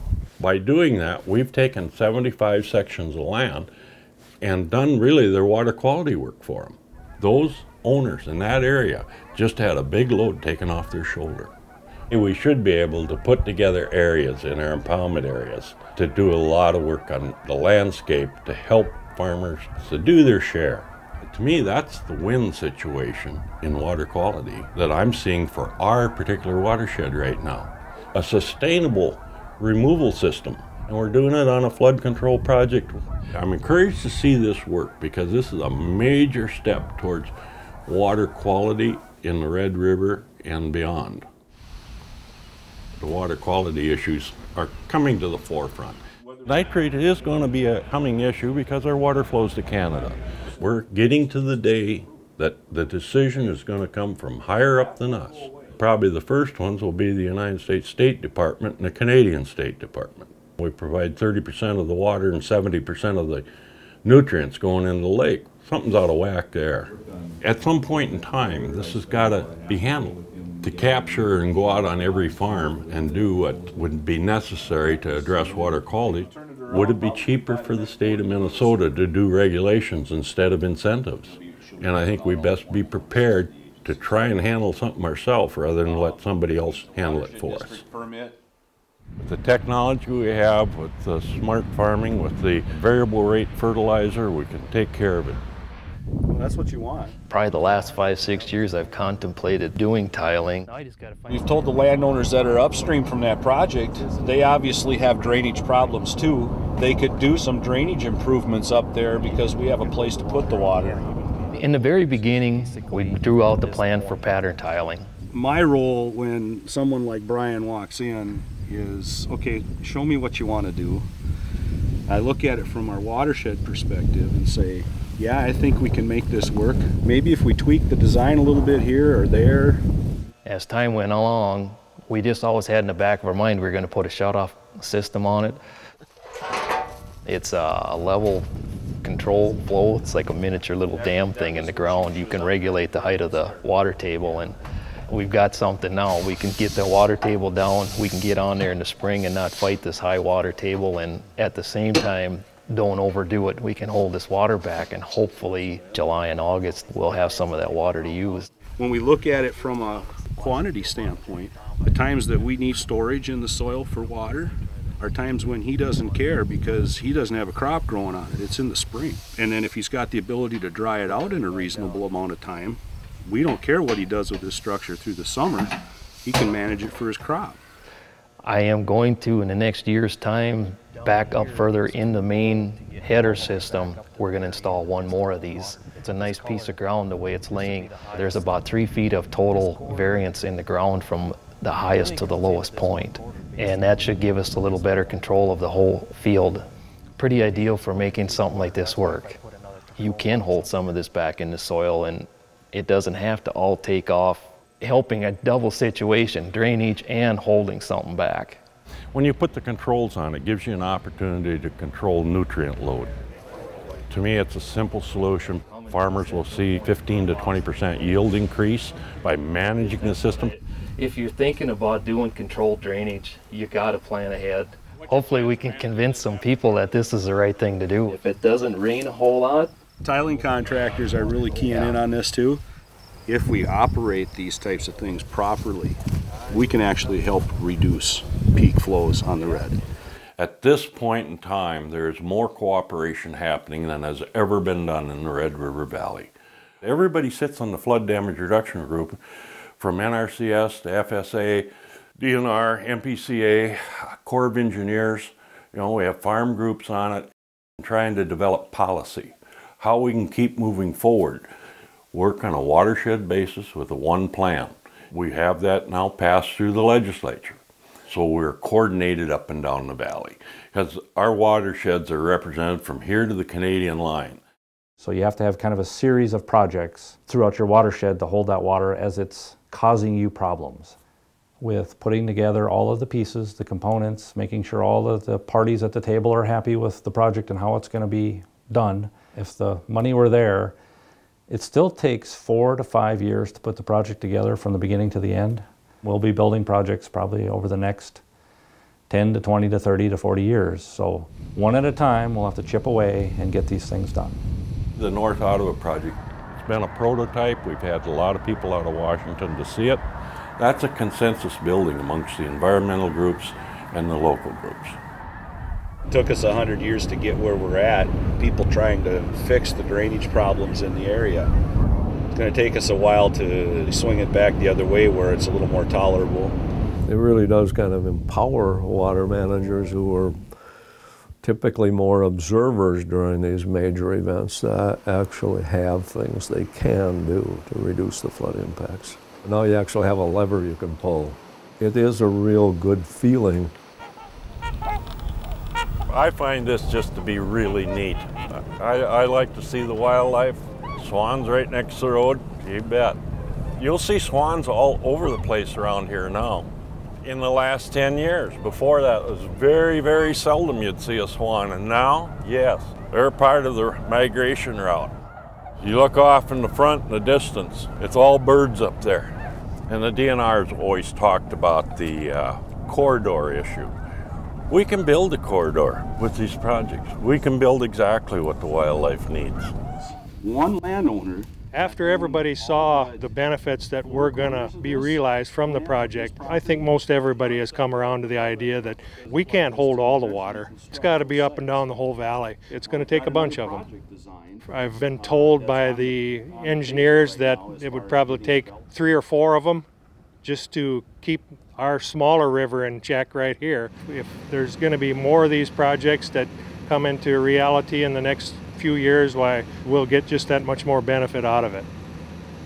By doing that, we've taken 75 sections of land and done really their water quality work for them. Those owners in that area just had a big load taken off their shoulder. We should be able to put together areas in our impoundment areas to do a lot of work on the landscape to help farmers to do their share. To me, that's the win situation in water quality that I'm seeing for our particular watershed right now. A sustainable removal system, and we're doing it on a flood control project. I'm encouraged to see this work because this is a major step towards water quality in the Red River and beyond the water quality issues are coming to the forefront. Nitrate is going to be a coming issue because our water flows to Canada. We're getting to the day that the decision is going to come from higher up than us, probably the first ones will be the United States State Department and the Canadian State Department. We provide 30% of the water and 70% of the nutrients going in the lake. Something's out of whack there. At some point in time, this has got to be handled. To capture and go out on every farm and do what would be necessary to address water quality, would it be cheaper for the state of Minnesota to do regulations instead of incentives? And I think we best be prepared to try and handle something ourselves rather than let somebody else handle it for us. With the technology we have, with the smart farming, with the variable rate fertilizer, we can take care of it. Well, that's what you want. Probably the last five, six years I've contemplated doing tiling. We've told the landowners that are upstream from that project, they obviously have drainage problems too. They could do some drainage improvements up there because we have a place to put the water. In the very beginning, we drew out the plan for pattern tiling. My role when someone like Brian walks in is okay, show me what you want to do. I look at it from our watershed perspective and say, yeah, I think we can make this work. Maybe if we tweak the design a little bit here or there. As time went along, we just always had in the back of our mind we were going to put a shut-off system on it. It's a level control flow. It's like a miniature little dam thing in the ground. You can regulate the height of the water table and we've got something now. We can get the water table down. We can get on there in the spring and not fight this high water table and at the same time don't overdo it. We can hold this water back and hopefully July and August we'll have some of that water to use. When we look at it from a quantity standpoint, the times that we need storage in the soil for water are times when he doesn't care because he doesn't have a crop growing on it. It's in the spring. And then if he's got the ability to dry it out in a reasonable amount of time, we don't care what he does with this structure through the summer. He can manage it for his crop. I am going to, in the next year's time, back up further in the main header system. We're going to install one more of these. It's a nice piece of ground the way it's laying. There's about three feet of total variance in the ground from the highest to the lowest point. And that should give us a little better control of the whole field. Pretty ideal for making something like this work. You can hold some of this back in the soil and it doesn't have to all take off helping a double situation, drainage and holding something back. When you put the controls on, it gives you an opportunity to control nutrient load. To me, it's a simple solution. Farmers will see 15 to 20% yield increase by managing the system. If you're thinking about doing controlled drainage, you got to plan ahead. Hopefully we can convince some people that this is the right thing to do. If it doesn't rain a whole lot, Tiling contractors are really keying in on this too. If we operate these types of things properly, we can actually help reduce peak flows on the red. At this point in time, there is more cooperation happening than has ever been done in the Red River Valley. Everybody sits on the flood damage reduction group from NRCS to FSA, DNR, MPCA, Corps of Engineers. You know, we have farm groups on it trying to develop policy, how we can keep moving forward. Work on a watershed basis with a one plan. We have that now passed through the legislature. So we're coordinated up and down the valley because our watersheds are represented from here to the Canadian line. So you have to have kind of a series of projects throughout your watershed to hold that water as it's causing you problems with putting together all of the pieces, the components, making sure all of the parties at the table are happy with the project and how it's going to be done. If the money were there, it still takes four to five years to put the project together from the beginning to the end. We'll be building projects probably over the next 10 to 20 to 30 to 40 years. So one at a time, we'll have to chip away and get these things done. The North Ottawa project, it's been a prototype. We've had a lot of people out of Washington to see it. That's a consensus building amongst the environmental groups and the local groups. Took us 100 years to get where we're at, people trying to fix the drainage problems in the area. It's going to take us a while to swing it back the other way where it's a little more tolerable. It really does kind of empower water managers who are typically more observers during these major events that actually have things they can do to reduce the flood impacts. Now you actually have a lever you can pull. It is a real good feeling. I find this just to be really neat. I, I like to see the wildlife. Swans right next to the road, you bet. You'll see swans all over the place around here now. In the last 10 years. Before that, it was very, very seldom you'd see a swan. And now, yes, they're part of the migration route. You look off in the front in the distance, it's all birds up there. And the DNR's always talked about the uh, corridor issue. We can build a corridor with these projects. We can build exactly what the wildlife needs. One landowner After everybody saw the benefits that were going to be realized from the project, I think most everybody has come around to the idea that we can't hold all the water. It's got to be up and down the whole valley. It's going to take a bunch of them. I've been told by the engineers that it would probably take three or four of them just to keep our smaller river in check right here. If there's going to be more of these projects that come into reality in the next few years, why we'll get just that much more benefit out of it.